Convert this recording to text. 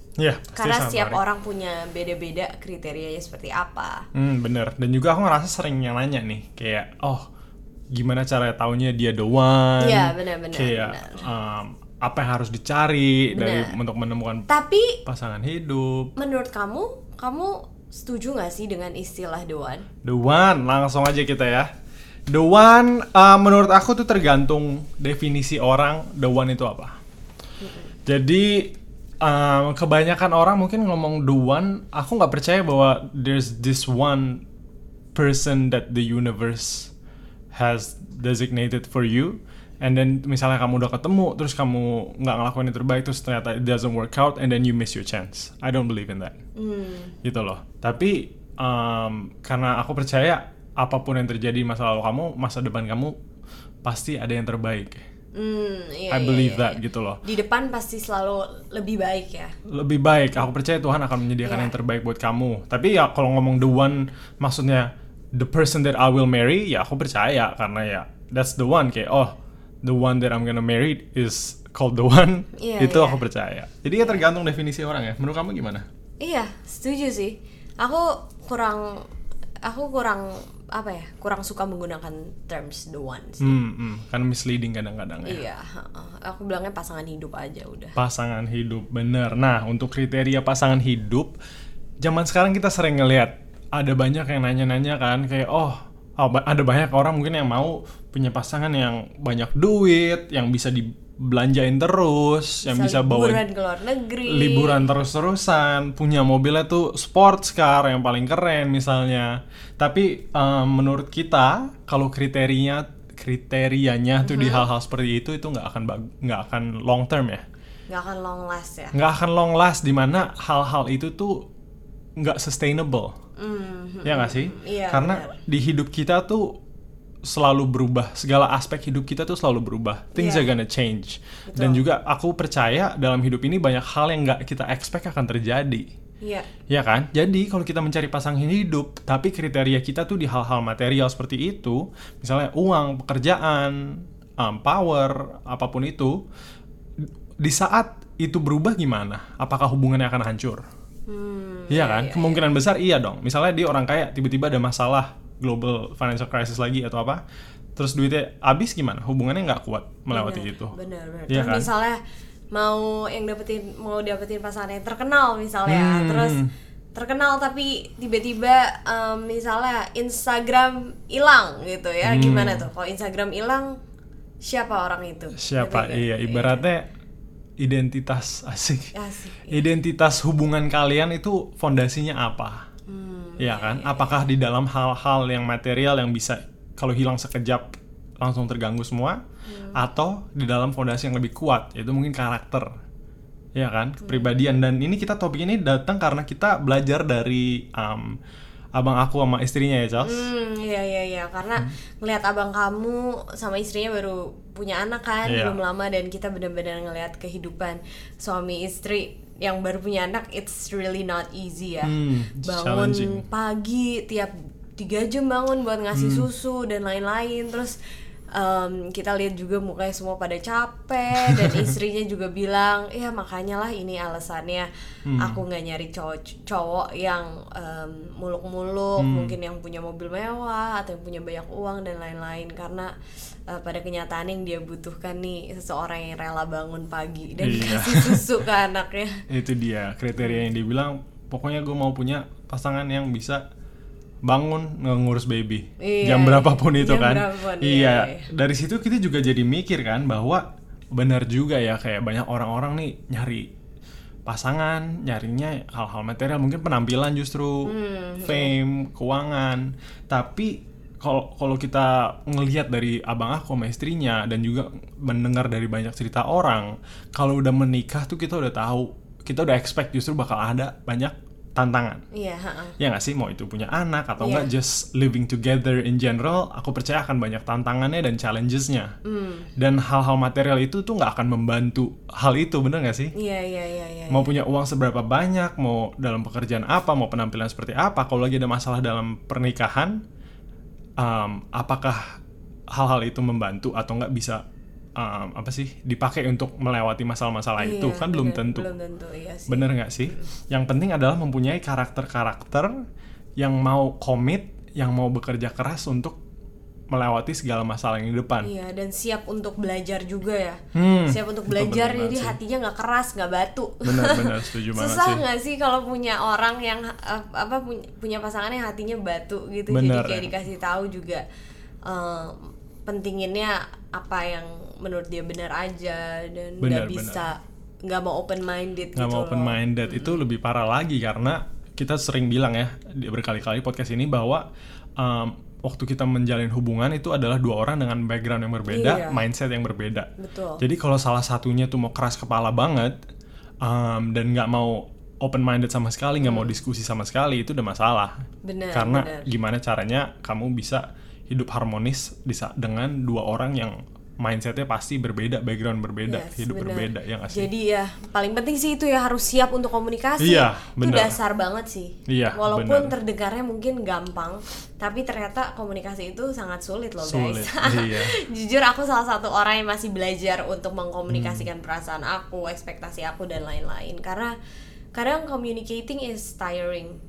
Ya, Karena setiap orang punya beda-beda kriterianya seperti apa. Hmm, bener. Dan juga aku ngerasa sering yang nanya nih, kayak oh, gimana cara taunya dia the one? Iya, benar-benar, Kayak benar. um, apa yang harus dicari dari Benar. untuk menemukan Tapi pasangan hidup. menurut kamu, kamu setuju gak sih dengan istilah the one? The One, langsung aja kita ya. The One, uh, menurut aku tuh tergantung definisi orang The One itu apa. Jadi um, kebanyakan orang mungkin ngomong The One, aku nggak percaya bahwa there's this one person that the universe has designated for you. And then misalnya kamu udah ketemu, terus kamu nggak ngelakuin yang terbaik, terus ternyata it doesn't work out, and then you miss your chance. I don't believe in that gitu loh. Tapi um, karena aku percaya apapun yang terjadi di masa lalu kamu, masa depan kamu pasti ada yang terbaik. Hmm, iya, I iya, believe iya, that iya. gitu loh. Di depan pasti selalu lebih baik ya. Lebih baik, aku percaya Tuhan akan menyediakan Iya. yang terbaik buat kamu. Tapi ya kalau ngomong the one, maksudnya the person that I will marry, ya aku percaya karena ya that's the one kayak oh the one that I'm gonna marry is called the one. Iya, Itu iya. aku percaya. Jadi ya tergantung definisi orang ya. Menurut kamu gimana? Iya, setuju sih. Aku kurang aku kurang apa ya? Kurang suka menggunakan terms the ones. Hmm, hmm, kan misleading kadang-kadang ya. Iya, heeh. aku bilangnya pasangan hidup aja udah. Pasangan hidup bener. Nah, untuk kriteria pasangan hidup, zaman sekarang kita sering ngelihat ada banyak yang nanya-nanya kan, kayak oh, oh, ba- ada banyak orang mungkin yang mau punya pasangan yang banyak duit, yang bisa dibelanjain terus, yang bisa bawa liburan ke luar negeri. liburan terus-terusan, punya mobilnya tuh sports car yang paling keren misalnya. Tapi eh, menurut kita kalau kriterianya kriterianya tuh di hal-hal seperti itu itu nggak akan bag- nggak akan long term ya Nggak akan long last ya. nggak akan long last di mana hal-hal itu tuh nggak sustainable Hmm. ya nggak sih Iya, karena di hidup kita tuh selalu berubah segala aspek hidup kita tuh selalu berubah things Iya. are gonna change dan juga aku percaya dalam hidup ini banyak hal yang nggak kita expect akan terjadi Iya. Ya kan? Jadi kalau kita mencari pasangan hidup, tapi kriteria kita tuh di hal-hal material seperti itu, misalnya uang, pekerjaan, um, power, apapun itu, di saat itu berubah gimana? Apakah hubungannya akan hancur? Hmm. Iya kan? Kemungkinan besar iya dong. Misalnya dia orang kaya, tiba-tiba ada masalah global financial crisis lagi atau apa, terus duitnya habis gimana? Hubungannya nggak kuat melewati benar, itu. Benar, benar. Terus Iya kan? misalnya mau yang dapetin mau dapetin pasangan yang terkenal misalnya, Hmm. terus terkenal tapi tiba-tiba em, misalnya Instagram hilang gitu ya. Hmm. Gimana tuh? Kalau Instagram hilang siapa orang itu? Siapa? Gitu Iya, kan? ibaratnya identitas asik. Iya. Asik. identitas hubungan kalian itu fondasinya apa? Hmm, Ya kan? Apakah di dalam hal-hal yang material yang bisa kalau hilang sekejap langsung terganggu semua Hmm. atau di dalam fondasi yang lebih kuat yaitu mungkin karakter. Ya kan? Hmm. Kepribadian dan ini kita topik ini datang karena kita belajar dari um, abang aku sama istrinya ya, Charles. Hmm, iya iya iya karena Hmm. ngelihat abang kamu sama istrinya baru punya anak kan Iya. belum lama dan kita benar-benar ngelihat kehidupan suami istri yang baru punya anak it's really not easy ya. Hmm, bangun challenging. pagi tiap tiga jam bangun buat ngasih Hmm. susu dan lain-lain terus em, kita lihat juga mukanya semua pada capek dan istrinya juga bilang ya makanya lah ini alasannya Hmm. aku nggak nyari cowok cowok yang em, muluk-muluk Hmm. mungkin yang punya mobil mewah atau yang punya banyak uang dan lain-lain karena eh, pada kenyataan yang dia butuhkan nih seseorang yang rela bangun pagi dan Iya. kasih susu ke anaknya itu dia kriteria yang dibilang pokoknya gue mau punya pasangan yang bisa bangun ngurus baby Iya, jam berapapun itu jam kan berapapun, iya, iya iya. dari situ kita juga jadi mikir kan bahwa benar juga ya kayak banyak orang-orang nih nyari pasangan nyarinya hal-hal material mungkin penampilan justru Hmm, fame keuangan tapi kalau kalau kita ngelihat dari abang aku sama istrinya dan juga mendengar dari banyak cerita orang kalau udah menikah tuh kita udah tahu kita udah expect justru bakal ada banyak tantangan. Iya, heeh. Ya nggak sih, mau itu punya anak Iya. atau nggak just living together in general, aku percaya akan banyak tantangannya dan challengesnya. Hmm. Dan hal-hal material itu tuh nggak akan membantu hal itu, bener nggak sih? Iya, iya, iya, iya. Mau punya uang seberapa banyak, mau dalam pekerjaan apa, mau penampilan seperti apa, kalau lagi ada masalah dalam pernikahan, um, apakah hal-hal itu membantu atau nggak bisa um, apa sih dipakai untuk melewati masalah-masalah itu Iya, kan belum bener, tentu. Belum tentu, iya sih. Bener nggak sih? Yang penting adalah mempunyai karakter-karakter yang mau komit, yang mau bekerja keras untuk melewati segala masalah yang di depan. Iya, dan siap untuk belajar juga ya. Hmm, siap untuk itu belajar, bener banget jadi sih. hatinya nggak keras, nggak batu. Benar-benar setuju banget Susah sih. nggak sih kalau punya orang yang eh, apa punya, punya pasangan yang hatinya batu gitu, Bener. jadi kayak dikasih tahu juga eh, pentinginnya apa yang menurut dia benar aja dan nggak Bener, bener. bisa nggak mau open minded gitu nggak loh. mau Hmm. open minded itu lebih parah lagi karena kita sering bilang ya di- berkali-kali podcast ini bahwa um, waktu kita menjalin hubungan itu adalah dua orang dengan background yang berbeda, Iya. mindset yang berbeda. Betul. Jadi kalau salah satunya tuh mau keras kepala banget um, dan nggak mau open minded sama sekali, nggak Hmm. mau diskusi sama sekali itu udah masalah. Bener, Karena bener. gimana caranya kamu bisa hidup harmonis di sa- dengan dua orang yang mindsetnya pasti berbeda, background berbeda, Yes, hidup benar. berbeda ya nggak sih? Jadi ya paling penting sih itu ya harus siap untuk komunikasi. Iya, itu benar. dasar banget sih. Iya, Walaupun benar. terdengarnya mungkin gampang, tapi ternyata komunikasi itu sangat sulit loh Sulit, guys. iya. Jujur aku salah satu orang yang masih belajar untuk Hmm. mengkomunikasikan perasaan aku, ekspektasi aku dan lain-lain. Karena kadang communicating is tiring.